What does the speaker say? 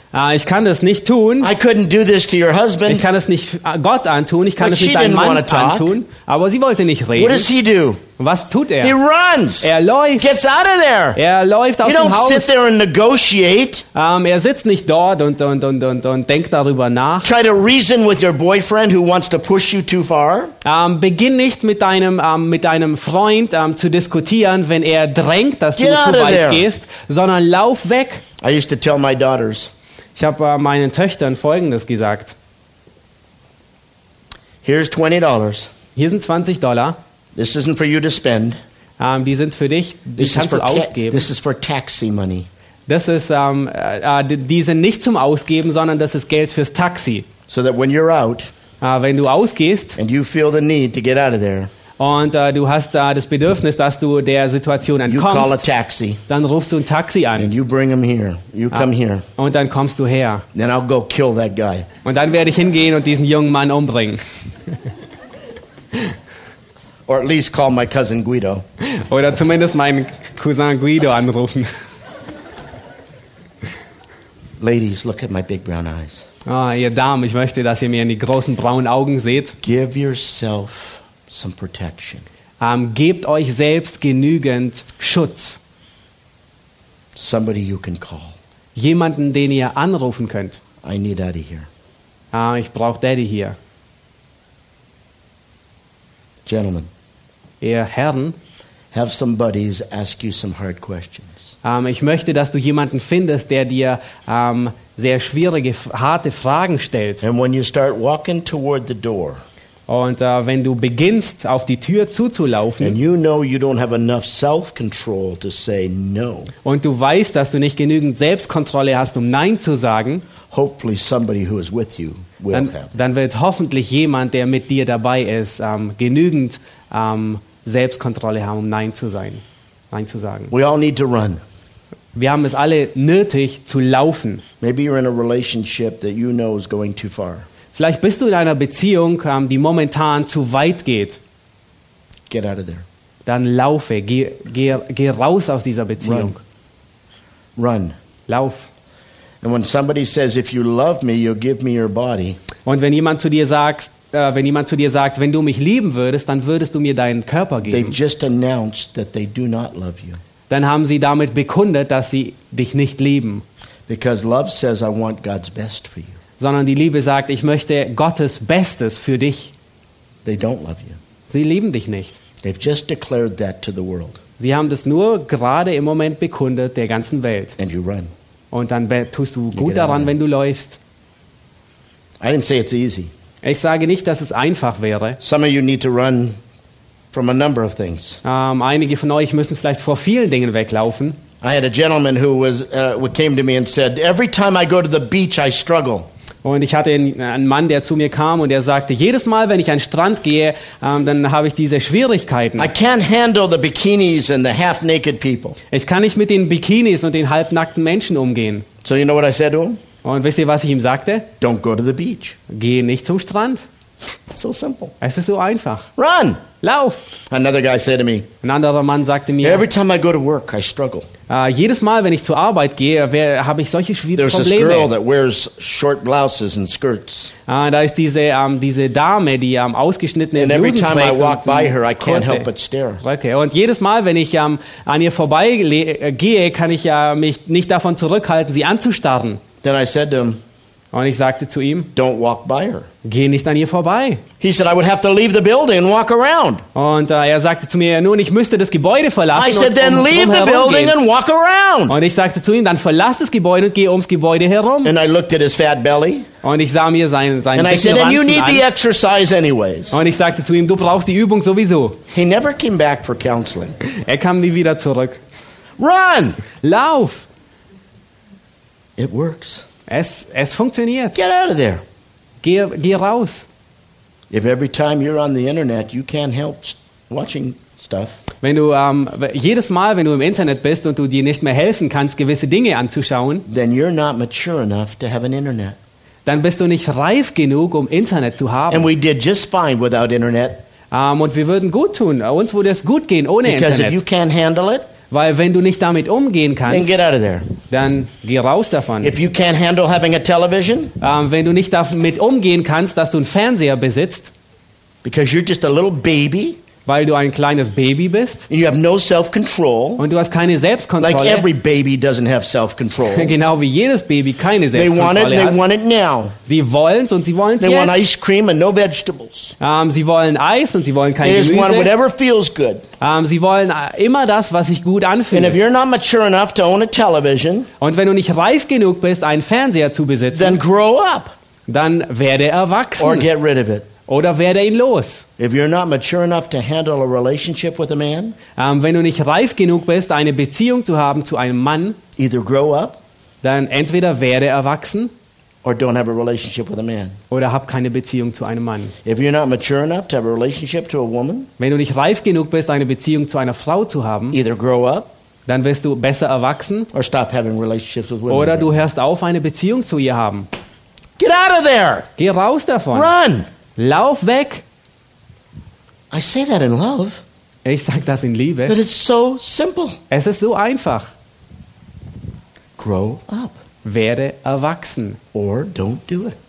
Äh, ich kann das nicht tun. I couldn't do this to your Ich husband. kann es nicht äh, Gott antun. Ich kann es nicht einem didn't Mann antun. Aber sie wollte nicht What reden. does he do? Was tut He er? runs. Er läuft. Gets out of there. Er läuft aus You dem don't sit Haus. there and negotiate. Ähm, er sitzt nicht dort und, und, und, und, und denkt darüber nach. Try to reason with your boyfriend who wants to push you too far. Ähm, beginn nicht mit deinem, ähm, mit deinem Freund ähm, zu diskutieren, wenn er drängt, dass Get du zu weit there. gehst, sondern lauf weg. I used to tell my daughters, Ich habe äh, meinen Töchtern Folgendes gesagt. here's $20. Hier sind 20 Dollar. This isn't for you to spend. Ähm, die sind für dich, die This is, kannst du ausgeben. this is for taxi money. Das ist, ähm, äh, äh, die- die sind nicht zum Ausgeben, sondern das ist Geld fürs Taxi. So that when you're out Äh, wenn du ausgehst and you feel the need to get out of there, und äh, du hast äh, das Bedürfnis, dass du der Situation you call a entkommst, taxi dann rufst du ein Taxi and an you bring him here. You come here. und dann kommst du her. Then I'll go kill that guy. Und dann werde ich hingehen und diesen jungen Mann umbringen. Or at least call my cousin Guido. Oder zumindest meinen Cousin Guido anrufen. Ladies, look at my big brown eyes. Ah, ihr Damen, ich möchte, dass ihr mir in die großen braunen Augen seht. Give yourself some protection. Ähm, gebt euch selbst genügend Schutz. Somebody you can call. Jemanden, den ihr anrufen könnt. I need of here. Ah, ich brauche Daddy hier. Gentlemen, Ihr Herren, have some buddies ask you some hard questions. ähm, ich möchte, dass du jemanden findest, der dir ähm, sehr schwierige, harte Fragen stellt. And when you start walking toward the door Und äh, wenn du beginnst, auf die Tür zuzulaufen you know you no, und du weißt, dass du nicht genügend Selbstkontrolle hast, um Nein zu sagen, hopefully somebody who is with you will dann, have. dann wird hoffentlich jemand, der mit dir dabei ist, ähm, genügend ähm, Selbstkontrolle haben, um Nein zu sein, Nein zu sagen. We all need to run. Wir haben es alle nötig zu laufen. Maybe you're in a relationship that you know is going too far. Vielleicht bist du in einer Beziehung, ähm, die momentan zu weit geht. Get out of there. Dann laufe, geh, geh, geh raus aus dieser Beziehung. Run. Lauf. And when somebody says, if you love me, you'll give me your body, Und wenn jemand zu dir sagt, äh, wenn jemand zu dir sagt, wenn du mich lieben würdest, dann würdest du mir deinen Körper they've geben. just announced that they do not love you. Dann haben sie damit bekundet, dass sie dich nicht lieben. Because love says, I want God's best for you. Sondern die Liebe sagt, ich möchte Gottes Bestes für dich. They don't love you. Sie lieben dich nicht. They've just declared that to the world. Sie haben das nur gerade im Moment bekundet der ganzen Welt. And you run. Und dann tust du gut daran, wenn du läufst. I didn't say it's easy. Ich sage nicht, dass es einfach wäre. Some of you need to run from a number of things. Ähm, einige von euch müssen vielleicht vor vielen Dingen weglaufen. I had a gentleman who was uh, who came to me and said, "Every time I go to the beach, I struggle." Und ich hatte einen Mann, der zu mir kam und der sagte, jedes Mal, wenn ich an den Strand gehe, ähm, dann habe ich diese Schwierigkeiten. I can't handle the bikinis and the half-naked people. Ich kann nicht mit den Bikinis und den halbnackten Menschen umgehen. So you know what I said to him? Und wisst ihr, was ich ihm sagte? Don't go to the beach. Geh nicht zum Strand. So simple. Es ist so einfach. Run. Lauf. Another guy said to me, Ein anderer Mann sagte mir, "Every time I go to work, I struggle." äh, jedes Mal, wenn ich zur Arbeit gehe, habe ich solche There's this girl Probleme. that wears short blouses and skirts, Äh, da ist diese, ähm, diese Dame, die ähm, ausgeschnittene and every Blusen time I walk und by her, I can't help but stare. Röcke. Und jedes Mal, wenn ich ähm, an ihr vorbeigehe, kann ich äh, mich nicht davon zurückhalten, sie anzustarren. Then I said to him, Und ich sagte zu ihm, "Don't walk by her." geh nicht an ihr vorbei. He said, "I would have to leave the building and walk around." Und äh, er sagte zu mir, nun, ich müsste das Gebäude verlassen I said, und "Then um, leave the building and walk around." Und ich sagte zu ihm, dann verlass das Gebäude und geh ums Gebäude herum. And I looked at his fat belly, Und ich sah mir sein, sein and I said, "And you need Beckenranzen the an. exercise anyways." Und ich sagte zu ihm, du brauchst die Übung sowieso. He never came back for counseling. Er kam nie wieder zurück. Run! Lauf! It works. Es, es funktioniert. Get out of there. Geh, geh raus. If every time you're on the internet, you can't help watching stuff, Wenn du ähm, jedes Mal, wenn du im Internet bist und du dir nicht mehr helfen kannst, gewisse Dinge anzuschauen, then you're not mature enough to have an internet. dann bist du nicht reif genug, um Internet zu And haben. we did just fine without internet Ähm, und wir würden gut tun. Uns würde es gut gehen ohne because if you Internet. can't handle it, Weil wenn du nicht damit umgehen kannst, dann geh raus davon. Television Ähm, wenn du nicht damit umgehen kannst, dass du einen Fernseher besitzt, because you're just a little baby weil du ein kleines Baby bist you have no self-control, und du hast keine like Selbstkontrolle, every baby doesn't have self-control. genau wie jedes Baby keine They want it, Selbstkontrolle they hat. want it now. Sie wollen es und sie wollen es They want jetzt. ice cream and no vegetables. Ähm, sie wollen Eis und sie wollen kein They just want Gemüse. whatever feels good. Ähm, sie wollen äh, immer das, was sich gut And if anfühlt. you're not mature enough to own a television, Und wenn du nicht reif genug bist, einen Fernseher zu besitzen, then grow up dann werde or erwachsen get rid of it. Oder werde ihn los. If you're not mature enough to handle a relationship with a man, Ähm, wenn du nicht reif genug bist, eine Beziehung zu haben zu einem Mann, either grow up dann entweder werde erwachsen or don't have a relationship with a man. oder hab keine Beziehung zu einem Mann. If you're not mature enough to have a relationship to a woman, Wenn du nicht reif genug bist, eine Beziehung zu einer Frau zu haben, either grow up dann wirst du besser erwachsen or stop having relationships with women. oder du hörst auf, eine Beziehung zu ihr haben. Get out of there! Geh raus davon. Run! Lauf weg. I say that in love, Ich sag das in but Liebe. it's so simple. Es ist so einfach. Grow up Werde erwachsen or don't do it.